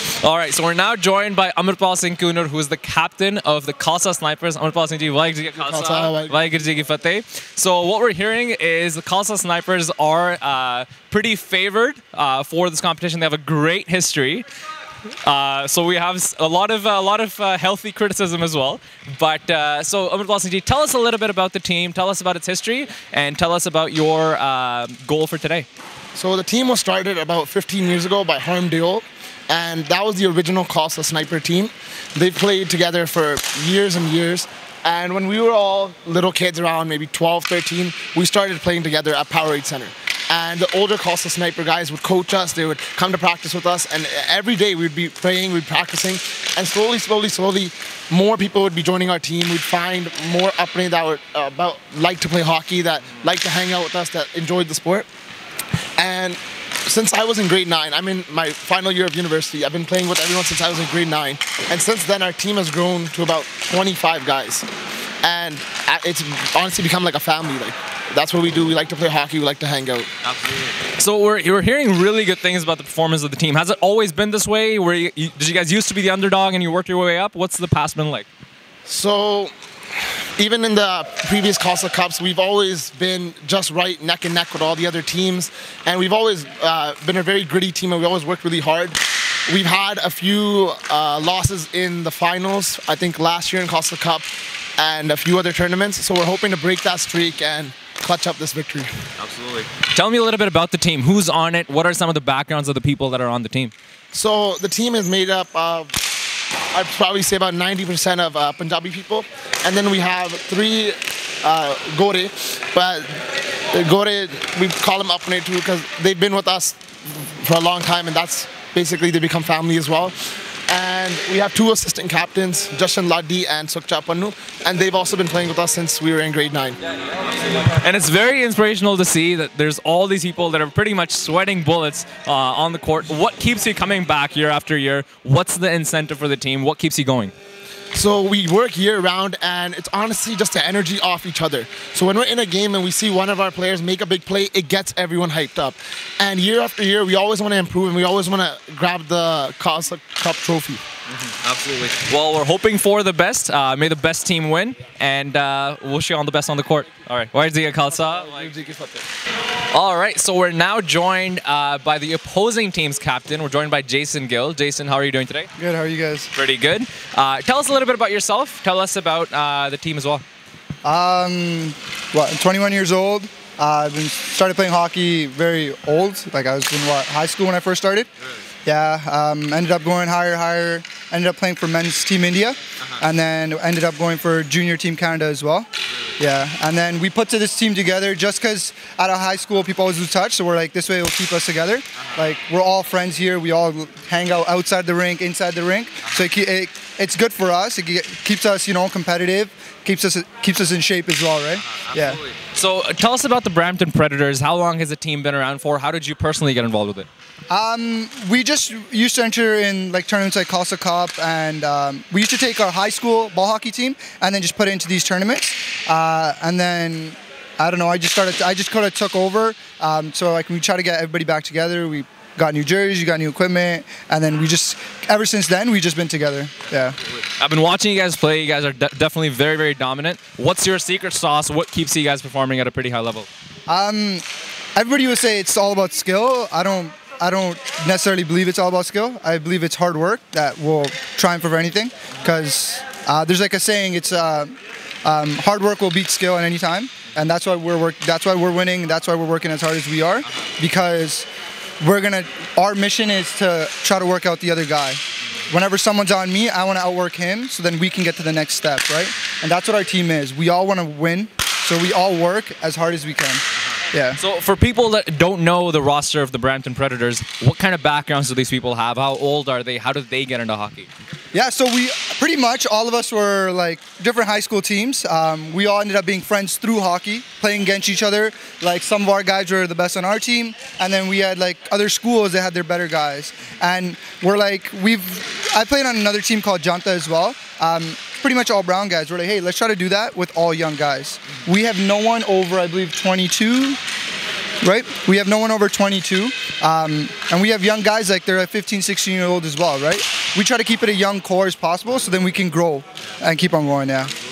All right, so we're now joined by Amarpal Singh Kunur, who is the captain of the Khalsa Snipers. Amarpal Singh ji, Waheguru Ji Ka Khalsa, Ji Fateh. So, what we're hearing is the Khalsa Snipers are uh, pretty favored uh, for this competition. They have a great history. Uh, so we have a lot of a lot of uh, healthy criticism as well. But uh, so Singh ji, tell us a little bit about the team. Tell us about its history, and tell us about your uh, goal for today. So the team was started about 15 years ago by Harm Deol, and that was the original Khalsa Sniper team. They played together for years and years. And when we were all little kids around maybe 12, 13, we started playing together at Powerade Center. And the older Khalsa Sniper guys would coach us, they would come to practice with us, and every day we'd be playing, we'd be practicing, and slowly, slowly, slowly, more people would be joining our team. We'd find more upbringing that would uh, about like to play hockey, that like to hang out with us, that enjoyed the sport. And since I was in grade nine, I'm in my final year of university. I've been playing with everyone since I was in grade nine. And since then, our team has grown to about 25 guys. And uh, it's honestly become like a family. Like that's what we do. We like to play hockey. We like to hang out. Absolutely. So we're, we're hearing really good things about the performance of the team. Has it always been this way? Where you, you, did you guys used to be the underdog and you worked your way up? What's the past been like? So even in the previous Khalsa Cups, we've always been just right neck and neck with all the other teams, and we've always uh, been a very gritty team, and we always worked really hard. We've had a few uh, losses in the finals, I think last year in Khalsa Cup, and a few other tournaments. So we're hoping to break that streak and clutch up this victory. Absolutely. Tell me a little bit about the team. Who's on it? What are some of the backgrounds of the people that are on the team? So the team is made up of, I'd probably say about 90% of uh, Punjabi people. And then we have three uh, Gore, but the Gore, we call them Apne too because they've been with us for a long time and that's basically they become family as well. And we have two assistant captains, Justin Laddi and Sukhcha Pannu, and they've also been playing with us since we were in grade nine. And it's very inspirational to see that there's all these people that are pretty much sweating bullets uh, on the court. What keeps you coming back year after year? What's the incentive for the team? What keeps you going? So we work year round, and it's honestly just the energy off each other. So when we're in a game and we see one of our players make a big play, it gets everyone hyped up. And year after year, we always want to improve, and we always want to grab the Khalsa Cup trophy. Absolutely. Well, we're hoping for the best. Uh, may the best team win, and uh, we'll show you all the best on the court. All right. Why Ziga Khalsa? All right. So we're now joined uh, by the opposing team's captain. We're joined by Jason Gill. Jason, how are you doing today? Good. How are you guys? Pretty good. Uh, tell us a little bit about yourself. Tell us about uh, the team as well. Um, what? I'm 21 years old. Uh, I've been started playing hockey very old. Like I was in what high school when I first started. Yeah. Um, ended up going higher, higher. Ended up playing for men's team India, and then ended up going for junior team Canada as well. Yeah. And then we put to this team together just because at a high school people always lose touch. So we're like, this way it will keep us together. Like we're all friends here. We all hang out outside the rink, inside the rink. So it, it, it's good for us. It keeps us, you know, competitive. Keeps us keeps us in shape as well, right? Yeah. So uh, tell us about the Brampton Predators. How long has the team been around for? How did you personally get involved with it? We just used to enter in like tournaments like Khalsa Cup, and um, we used to take our high school ball hockey team and then just put it into these tournaments. Uh, and then I don't know. I just started. I just kind of took over. Um, so like we try to get everybody back together. We got new jerseys, you got new equipment, and then we just ever since then we've just been together. Yeah. I've been watching you guys play. You guys are de- definitely very, very dominant. What's your secret sauce? What keeps you guys performing at a pretty high level? Um, everybody would say it's all about skill. I don't. I don't necessarily believe it's all about skill. I believe it's hard work that will triumph over anything. Because uh, there's like a saying, it's uh, um, hard work will beat skill at any time, and that's why we're work. That's why we're winning. That's why we're working as hard as we are, because we're gonna. Our mission is to try to work out the other guy. Whenever someone's on me, I want to outwork him, so then we can get to the next step, right? And that's what our team is. We all want to win, so we all work as hard as we can. Yeah. So for people that don't know the roster of the Brampton Predators, what kind of backgrounds do these people have? How old are they? How did they get into hockey? Yeah, so we pretty much all of us were like different high school teams. Um, we all ended up being friends through hockey, playing against each other. Like some of our guys were the best on our team, and then we had like other schools that had their better guys. And we're like, we've I played on another team called Janta as well. Um, pretty much all brown guys. We're like, hey, let's try to do that with all young guys. We have no one over, I believe, 22 right? We have no one over 22. Um, and we have young guys like they're 15, 16 year old as well, right? We try to keep it a young core as possible so then we can grow and keep on going, yeah.